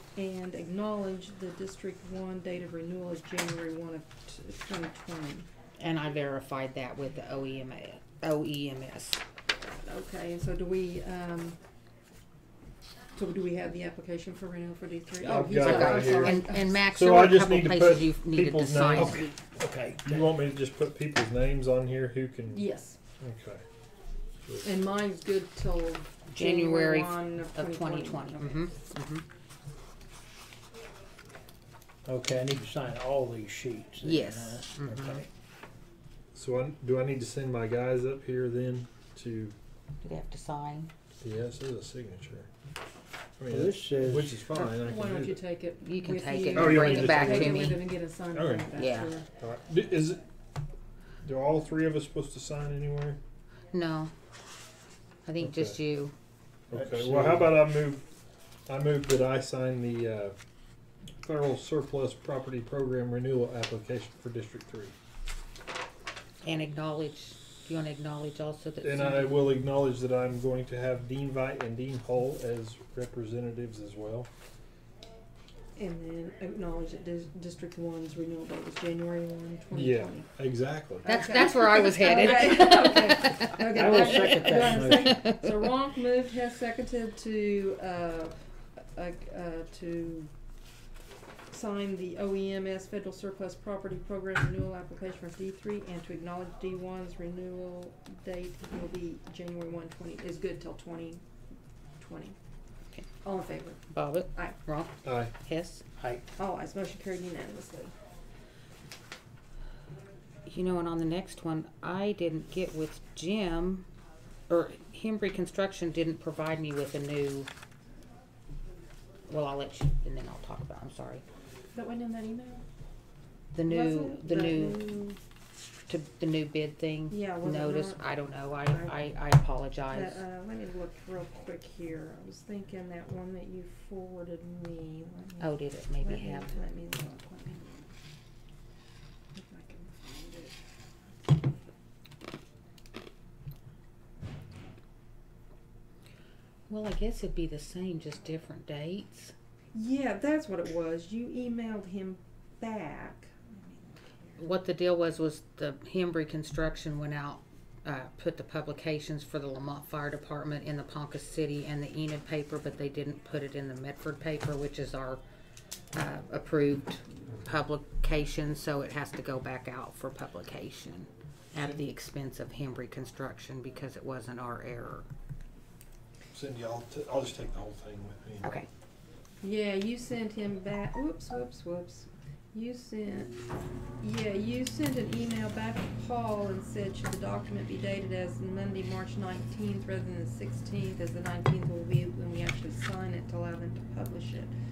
and acknowledge the District One date of renewal is January one of twenty twenty. And I verified that with the E OEMA, OEMS. Okay, and so do we, um, so do we have the application for renewal for D three? Oh, I've he's got it got it. right I'm here. sorry. And, and Max, So there were I a just couple need to places put you needed to people's sign. names. Okay. Okay. You want me to just put people's names on here who can? Yes, Okay. and mine's good till January January one Of of twenty twenty twenty. twenty. Mm-hmm. Mm-hmm. Okay, I need to sign all these sheets. then, Yes. huh? Mm-hmm. Mhm. Okay. So I, do I need to send my guys up here then to? You have to sign. Yes, there's a signature. I mean, Well, this says- which is fine. I Why can don't do you it. take it? You can with take you? it Oh, and bring you want me it to back Take take to it with it me. and get it signed Okay. back to Yeah. her. All right. Do- Is it? Do all three of us supposed to sign anywhere? No. I think Okay. just you. Okay. Well, how about I move? I move that I sign the uh, federal surplus property program renewal application for District Three. And acknowledge, you wanna acknowledge also that. And I will acknowledge that I'm going to have Dean Veit and Dean Hull as representatives as well. And then acknowledge that Dis- District One's renewal date is January one, twenty Yeah, twenty. exactly. That's, Okay. that's where I was headed. Okay, okay. I will second Do I have that a motion. second? So Ronk moved, Hess seconded to, uh, uh, uh, to sign the OEMS Federal Surplus Property Program renewal application for D three and to acknowledge D one's renewal date will be January one twenty, is good till twenty twenty. Okay. All in favor? Bobbit. Aye. Wrong. Aye. Hess. I, All ayes, motion carried unanimously. You know, and on the next one, I didn't get with Jim, or Hembry Construction didn't provide me with a new. Well, I'll let you, and then I'll talk about. I'm sorry. That went in that email? The Was new, it? the That new, to the new bid thing. Yeah, was it Notice. not? I don't know. I, I- I, I apologize. That, uh, let me look real quick here. I was thinking that one that you forwarded me. Let me- oh, did it maybe let me- have? Let me look, let me. look. If I can find it. Well, I guess it'd be the same, just different dates. Yeah, that's what it was. You emailed him back. What the deal was was the Hembry Construction went out, uh, put the publications for the Lamont Fire Department in the Ponca City and the Enid paper, but they didn't put it in the Medford paper, which is our uh, approved publication, so it has to go back out for publication at the expense of Hembry Construction because it wasn't our error. Cindy, I'll, t- I'll just take the whole thing with me. Okay. Yeah, you sent him back. Whoops, whoops, whoops. You sent, yeah, you sent an email back to Paul and said, should the document be dated as Monday, March nineteenth rather than the sixteenth, as the nineteenth will be when we actually sign it to allow them to publish it.